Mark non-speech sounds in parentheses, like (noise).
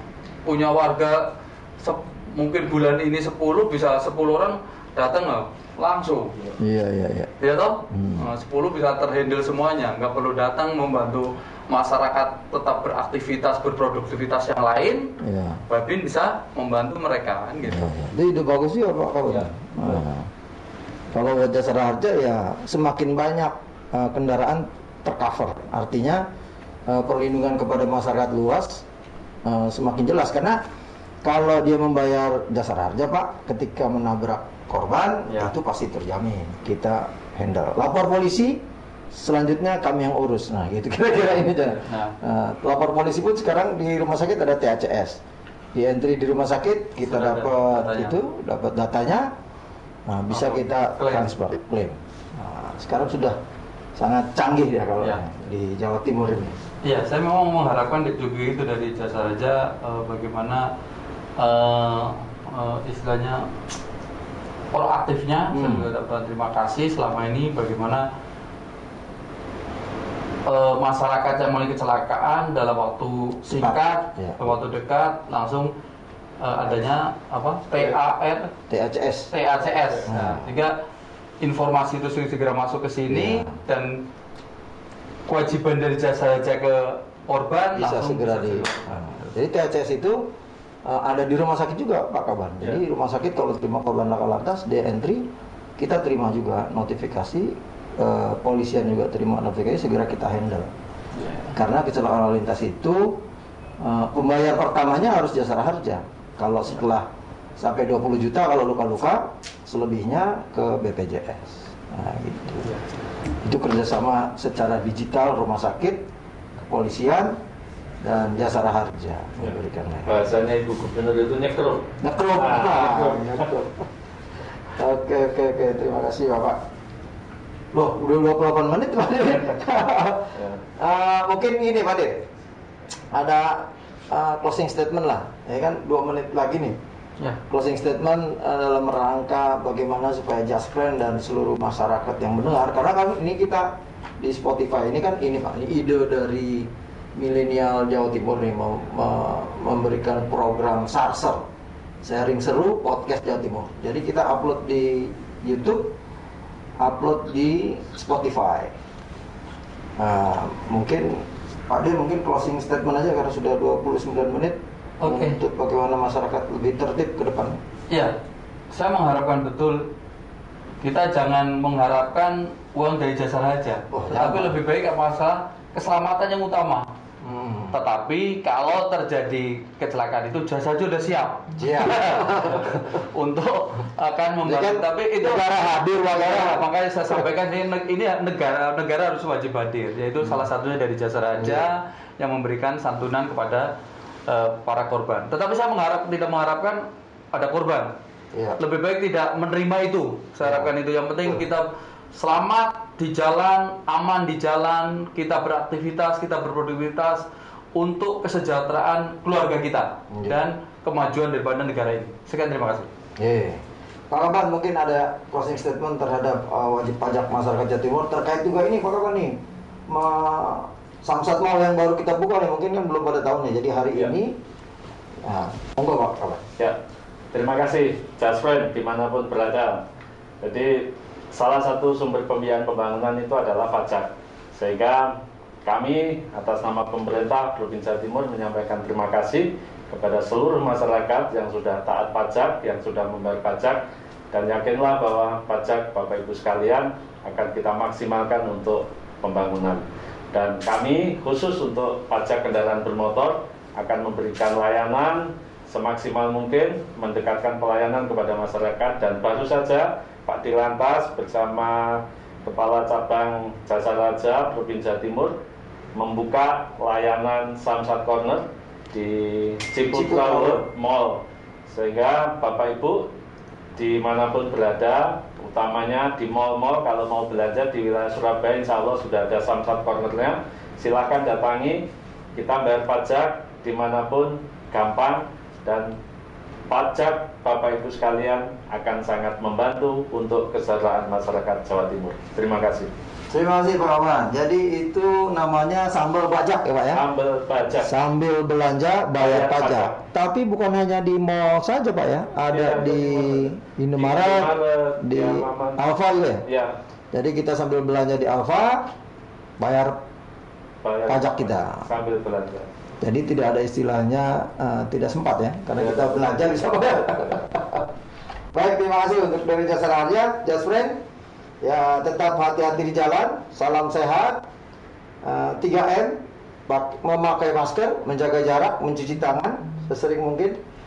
punya warga mungkin bulan ini 10 bisa 10 orang datang loh, langsung. Iya, iya, iya. Ya toh, Hmm. Nah, 10 bisa terhandle semuanya, nggak perlu datang membantu masyarakat tetap beraktivitas berproduktivitas yang lain. Iya. Babin bisa membantu mereka kan gitu. Iya, iya. Jadi ide bagus juga Pak. Iya. Nah, kalau buat jasa ya semakin banyak eh, kendaraan tercover. Artinya eh, perlindungan kepada masyarakat luas eh, semakin jelas karena kalau dia membayar jasa raharja Pak ketika menabrak korban Ya. itu pasti terjamin. Kita handle. Lapor polisi selanjutnya kami yang urus. Nah, gitu (laughs) kira-kira ini Jan. Nah. Nah, lapor polisi pun sekarang di rumah sakit ada THCS. Di entry di rumah sakit kita dapat itu, dapat datanya. Nah, bisa Apa? kita Klaim. transfer klaim. Nah, sekarang sudah sangat canggih ya kalau Ya. di Jawa Timur ini. Iya, saya memang mengharapkan juga itu dari jasa raja eh, bagaimana eh, eh, istilahnya proaktifnya. Saya Hmm. juga dapat terima kasih selama ini bagaimana eh, masyarakat yang mengalami kecelakaan dalam waktu singkat, Ya. dalam waktu dekat langsung eh, adanya apa TAR. TACS. Hmm. Nah, sehingga informasi itu segera masuk ke sini Iya. dan kewajiban dari jasa ke korban bisa langsung segera bisa di. Nah, jadi THCS itu uh, ada di rumah sakit juga Pak Kaban. Jadi rumah sakit kalau terima korban laka lantas dia entry kita terima juga notifikasi uh, polisian juga terima notifikasi segera kita handle. Karena kecelakaan lalu lintas itu uh, pembayar pertamanya harus jasa harja. Kalau setelah sampai 20 juta kalau luka-luka, selebihnya ke BPJS. Nah, gitu. Itu kerjasama secara digital rumah sakit, kepolisian, dan jasa harja memberikan layanan. Bahasanya Ibu Gubernur itu nyekrup. Nyekrop. Ah, Nah, nyekrop. nyekrop. Oke, oke, oke. Terima kasih Bapak. Loh, udah 28 menit Pak Dir. Eh, (laughs) mungkin ini Pak Dir. Ada eh, closing statement lah. Ya kan, dua menit lagi nih. Ya. Closing statement eh, dalam rangka bagaimana supaya Just Friend dan seluruh masyarakat yang mendengar. Karena kan ini kita di Spotify ini kan ini Pak, ide dari milenial Jawa Timur nih mem- me- memberikan program Sarser sharing seru podcast Jawa Timur. Jadi kita upload di YouTube, upload di Spotify. Nah, mungkin Pak Dir mungkin closing statement aja karena sudah 29 menit Oke. untuk bagaimana masyarakat lebih tertib ke depan. Iya, saya mengharapkan betul kita jangan mengharapkan uang dari jasa raja, Oh, tapi jangan. lebih baik masalah keselamatan yang utama. Hmm. Tetapi kalau terjadi kecelakaan itu jasa sudah siap Siap. (laughs) untuk akan membantu. Kan tapi itu negara hadir, Pak, ya. Ya, makanya saya sampaikan ini, ini negara negara harus wajib hadir, yaitu Hmm. salah satunya dari jasa raja yang memberikan santunan kepada eh, para korban. Tetapi saya mengharap tidak mengharapkan ada korban. Iya. Lebih baik tidak menerima itu. Saya Ya. harapkan itu. Yang penting kita selamat di jalan, aman di jalan, kita beraktivitas, kita berproduktivitas untuk kesejahteraan keluarga kita Iya. dan kemajuan daripada negara ini. Sekian terima kasih. Iya. Pak Kaban mungkin ada closing statement terhadap uh, wajib pajak masyarakat Jawa Timur terkait juga ini Pak Kaban nih. Samsat Mall yang baru kita buka nih mungkin kan belum pada tahun ya. Jadi hari Iya. ini Nah, monggo Pak. Ya, terima kasih Just Friend di mana pun berada. Jadi salah satu sumber pembiayaan pembangunan itu adalah pajak. Sehingga kami atas nama pemerintah Provinsi Jawa Timur menyampaikan terima kasih kepada seluruh masyarakat yang sudah taat pajak, yang sudah membayar pajak, dan yakinlah bahwa pajak Bapak Ibu sekalian akan kita maksimalkan untuk pembangunan. Dan kami khusus untuk pajak kendaraan bermotor akan memberikan layanan semaksimal mungkin mendekatkan pelayanan kepada masyarakat. Dan baru saja Pak Dilantas bersama Kepala Cabang Jasa Raja Provinsi Jawa Timur membuka layanan Samsat Corner di Ciputra Mall. Sehingga Bapak Ibu di mana pun berada utamanya di mall-mall kalau mau belanja di wilayah Surabaya insya Allah sudah ada Samsat Cornernya silahkan datangi kita bayar pajak di mana pun gampang dan pajak Bapak Ibu sekalian akan sangat membantu untuk kesejahteraan masyarakat Jawa Timur. Terima kasih Terima kasih Pak Kaban. Jadi itu namanya sambal pajak ya Pak ya. ambil pajak Sambil belanja bayar Bayar pajak. pajak. Tapi bukan hanya di mall saja Pak ya. Ada Ya, di di Indomaret, Indomaret, di ya. Alfa juga ya. ya Jadi kita sambil belanja di Alfa bayar bayar Pajak kita. sambil belanja Jadi tidak ada istilahnya eh, tidak sempat ya, karena Ya. kita belanja bisa bayar. (laughs) Baik, terima kasih untuk dari Jasa Just Friend. Ya, tetap hati-hati di jalan, salam sehat, Eh, 3M, pak- memakai masker, menjaga jarak, mencuci tangan sesering mungkin.